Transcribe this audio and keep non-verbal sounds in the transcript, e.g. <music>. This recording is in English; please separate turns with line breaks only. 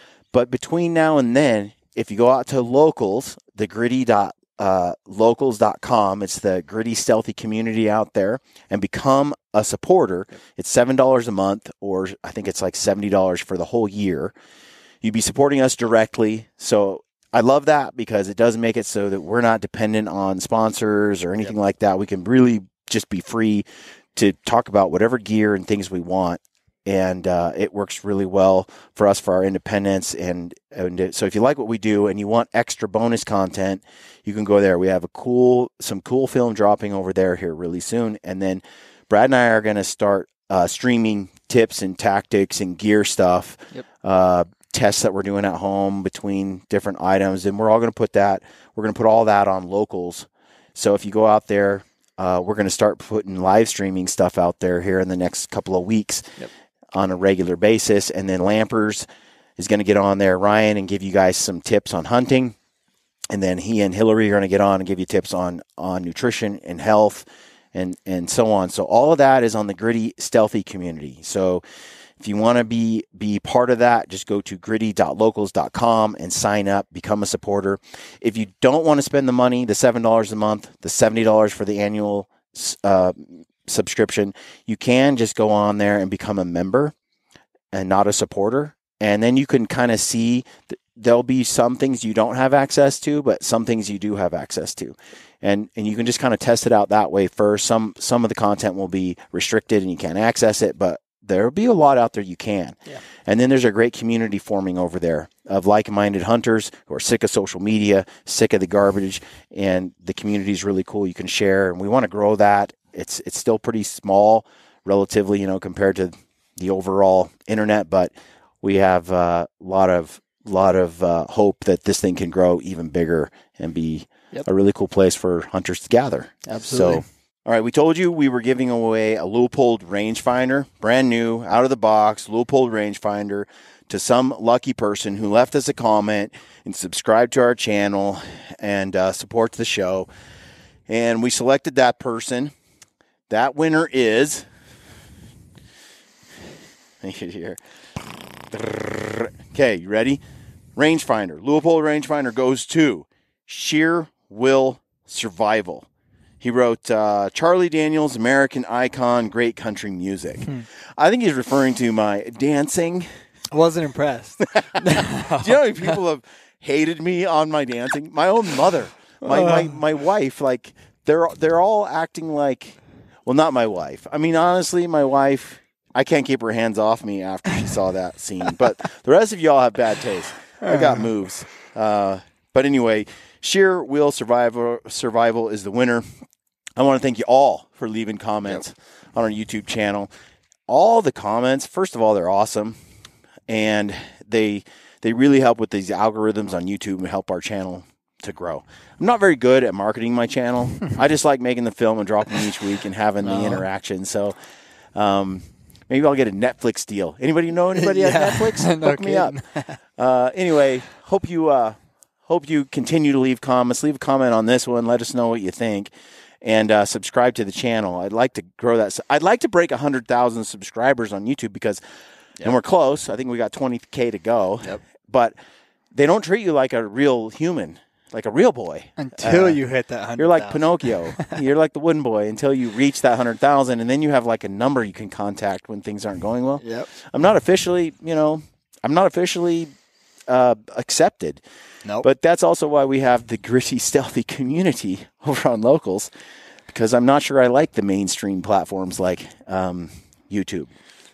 But between now and then, if you go out to locals, the gritty dot uh, locals.com, it's the gritty sthealthy community out there, and become a supporter. It's seven dollars a month, or I think it's like seventy dollars for the whole year. You'd be supporting us directly. So I love that because it does make it so that we're not dependent on sponsors or anything like that. We can really just be free to talk about whatever gear and things we want. And uh, it works really well for us for our independence. And, and so if you like what we do and you want extra bonus content, you can go there. We have a cool, some cool film dropping over there here really soon. And then Brad and I are going to start uh, streaming tips and tactics and gear stuff,
Yep.
uh, tests that we're doing at home between different items. And we're all going to put that, we're going to put all that on locals. So if you go out there, uh, we're going to start putting live streaming stuff out there here in the next couple of weeks
Yep.
On a regular basis. And then Lampers is going to get on there, Ryan, and give you guys some tips on hunting. And then he and Hillary are going to get on and give you tips on on nutrition and health and and so on. So all of that is on the gritty sthealthy community. So if you want to be be part of that, just go to gritty.locals.com and sign up, become a supporter. If you don't want to spend the money, the seven dollars a month, the seventy dollars for the annual uh, subscription, you can just go on there and become a member and not a supporter, and then you can kind of see. th- There'll be some things you don't have access to, but some things you do have access to and and you can just kind of test it out that way first. Some some of the content will be restricted and you can't access it, but there'll be a lot out there you can.
Yeah.
And then there's a great community forming over there of like-minded hunters who are sick of social media, sick of the garbage, and the community is really cool. You can share, and we want to grow that. It's it's still pretty small, relatively, you know, compared to the overall internet, but we have uh, a lot of lot of uh, hope that this thing can grow even bigger and be
Yep.
a really cool place for hunters to gather.
Absolutely.
So, all right, we told you we were giving away a Leupold rangefinder, brand new, out of the box, Leupold rangefinder to some lucky person who left us a comment and subscribed to our channel and uh, supports the show. And we selected that person. That winner is. Make it here. Okay, you ready? Rangefinder. Leupold rangefinder goes to Sheer Will Survival. He wrote uh, Charlie Daniels, American Icon, Great Country Music. I think he's referring to my dancing.
I wasn't impressed. <laughs>
Do you know how many people have hated me on my dancing? My own mother, my, my, <laughs> my wife, like they're they're all acting like well, not my wife. I mean, honestly, my wife, I can't keep her hands off me after she saw that scene. But the rest of y'all have bad taste. I got <sighs> moves. Uh, but anyway, sheer will survival survival is the winner. I want to thank you all for leaving comments on our YouTube channel. All the comments, first of all, they're awesome, and they they really help with these algorithms on YouTube and help our channel to grow. I'm not very good at marketing my channel. <laughs> I just like making the film and dropping each week and having the interaction. So um, maybe I'll get a Netflix deal. Anybody know anybody <laughs>
Yeah.
at Netflix? <laughs>
No
Hook me up. Uh, anyway, hope you uh, hope you continue to leave comments. Leave a comment on this one. Let us know what you think. And uh, subscribe to the channel. I'd like to grow that. I'd like to break hundred thousand subscribers on YouTube because, and we're close. I think we got twenty k to go.
Yep.
But they don't treat you like a real human, like a real boy.
Until
Uh,
you hit that hundred.
You're like Pinocchio. <laughs> You're like the wooden boy until you reach that hundred thousand, and then you have like a number you can contact when things aren't going well.
Yep.
I'm not officially, you know, I'm not officially uh, accepted,
Nope.
but that's also why we have the gritty, sthealthy community <laughs> over on locals, because I'm not sure I like the mainstream platforms like um, YouTube.